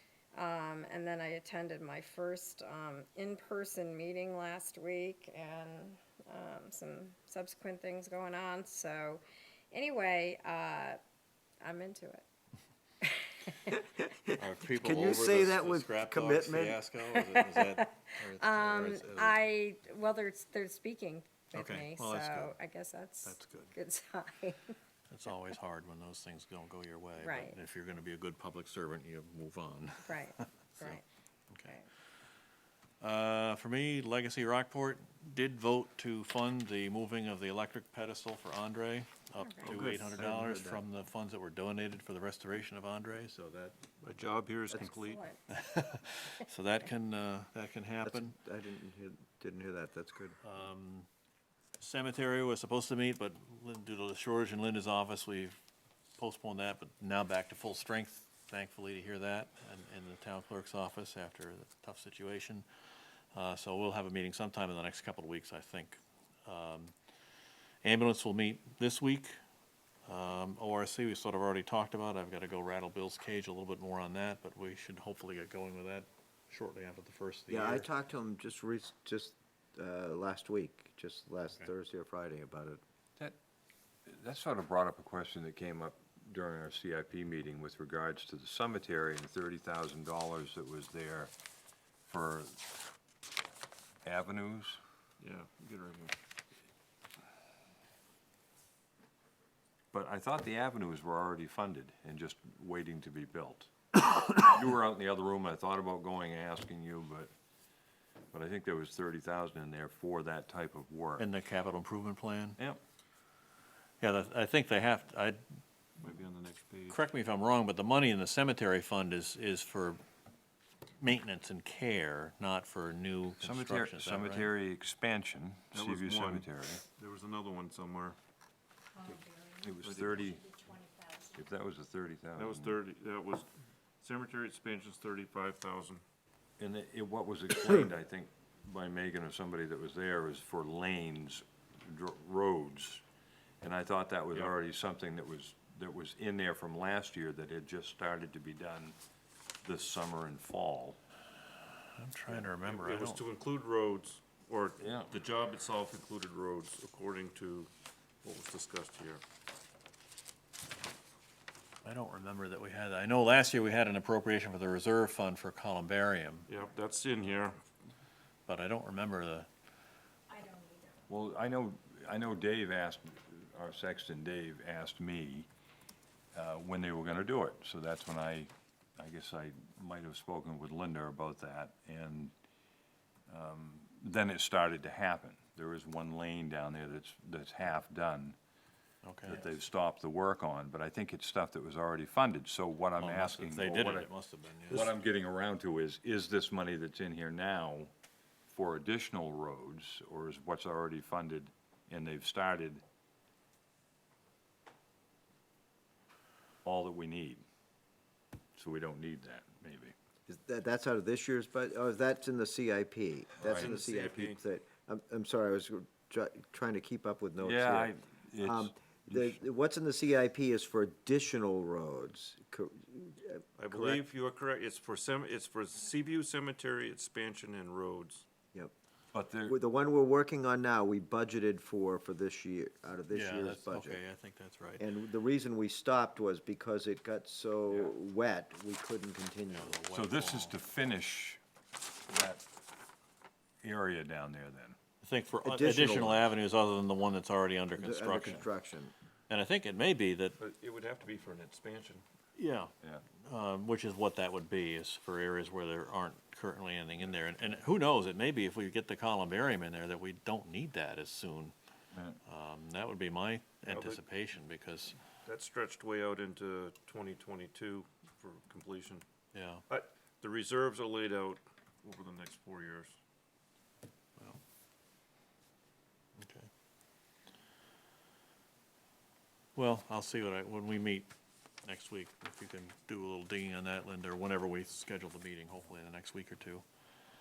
Um, and then I attended my first, um, in-person meeting last week and, um, some subsequent things going on, so, anyway, uh, I'm into it. Are people Can you over say this- that the with scrap dogs commitment? Fiasco? Is it- is that- or- or Um, is- is it- I, well, they're, they're speaking with Okay, me, well, that's so good. I guess that's. That's good. Good sign. It's always hard when those things don't go your way. but Right. If you're gonna be a good public servant, you move on. Right, right. Okay. Uh, for me, Legacy Rockport did vote to fund the moving of the electric pedestal for Andre up Alright. to Oh, good. eight hundred I haven't heard dollars that. from the funds that were donated for the restoration of Andre, so that, My job here is complete. Excellent. so that can, uh, that can That's- happen. I didn't hear, didn't hear that, that's good. Cemetery was supposed to meet, but Lynn- due to the shortage in Linda's office, we postponed that, but now back to full strength, thankfully, to hear that, and in the town clerk's office after the tough situation. Uh, So we'll have a meeting sometime in the next couple of weeks, I think. Um, Ambulance will meet this week. Um, ORC, we sort of already talked about. I've got to go rattle Bill's cage a little bit more on that, but we should hopefully get going with that shortly after the first of the year. Yeah, I talked to him just rec, just, uh, last week, just last Okay. Thursday or Friday about it. That, that sort of brought up a question that came up during our CIP meeting with regards to the cemetery and thirty thousand dollars that was there for avenues. Yeah, get rid of them. But I thought the avenues were already funded and just waiting to be built. You were out in the other room, I thought about going and asking you, but, but I think there was thirty thousand in there for that type of work. In the capital improvement plan. Yep, Yeah, that- I think they have, I, Might be on the next page. correct me if I'm wrong, but the money in the cemetery fund is, is for maintenance and care, not for new cemetery, construction, is that right? cemetery expansion, That was Seaview one. Cemetery. There was another one somewhere. It was thirty, if that was a thirty thousand. That was thirty, that was, cemetery expansion's thirty-five thousand. And it- it, what was explained, I think, by Megan or somebody that was there, was for lanes, dr- roads. And I thought that was Yeah. already something that was, that was in there from last year that had just started to be done this summer and fall. I'm trying to remember, I It was don't, to include roads, or Yeah. the job itself included roads, according to what was discussed here. I don't remember that we had, that. I know last year we had an appropriation for the reserve fund for columbarium, Yeah, that's in here. but I don't remember the, I don't either. Well, I know, I know Dave asked, our sexton Dave asked me, uh, when they were gonna do it, so that's when I, I guess I might have spoken with Linda about that, and, um, then it started to happen. There is one lane down there that's, that's half done, that okay. they've stopped the work on, but I think it's stuff that was already funded, so what I'm Well, it must have- asking. They or did what it, I- it must have been, yeah. what I'm getting around to is, is this money that's in here now for additional roads, or is what's already funded and they've started all that we need? So we don't need that, maybe. Is that, that's out of this year's bud, oh, that's in the CIP, that's in the Right. CIP, CIP. that, I'm, I'm sorry, I was try- trying to keep up with notes here. Yeah, I, it's, Um, the, what's in the CIP is for additional roads, cor- I believe you are correct, it's for cem, it's for Seaview Cemetery expansion and roads. yep. but there, With The one we're working on now, we budgeted for, for this year, out of this Yeah, year's that's- budget. Okay, I think that's right. And the reason we stopped was because it got so wet, we couldn't continue. uh, The so wet this is wall. to finish that area down there then? I think for additional additional ones. avenues other than the one that's already under Under- Under construction. construction. And I think it may be that, But it would have to be for an expansion. yeah, Yeah. um, which is what that would be, is for areas where there aren't currently anything in there. And, and who knows, it may be if we get the columbarium in there that we don't need that as soon. Yeah. Um, that would be my but- anticipation, because, That stretched way out into twenty twenty-two for completion. yeah, But the reserves are laid out over the next four years. okay. Well, I'll see what I, when we meet next week, if you can do a little digging on that, Linda, or whenever we schedule the meeting, hopefully in the next week or two.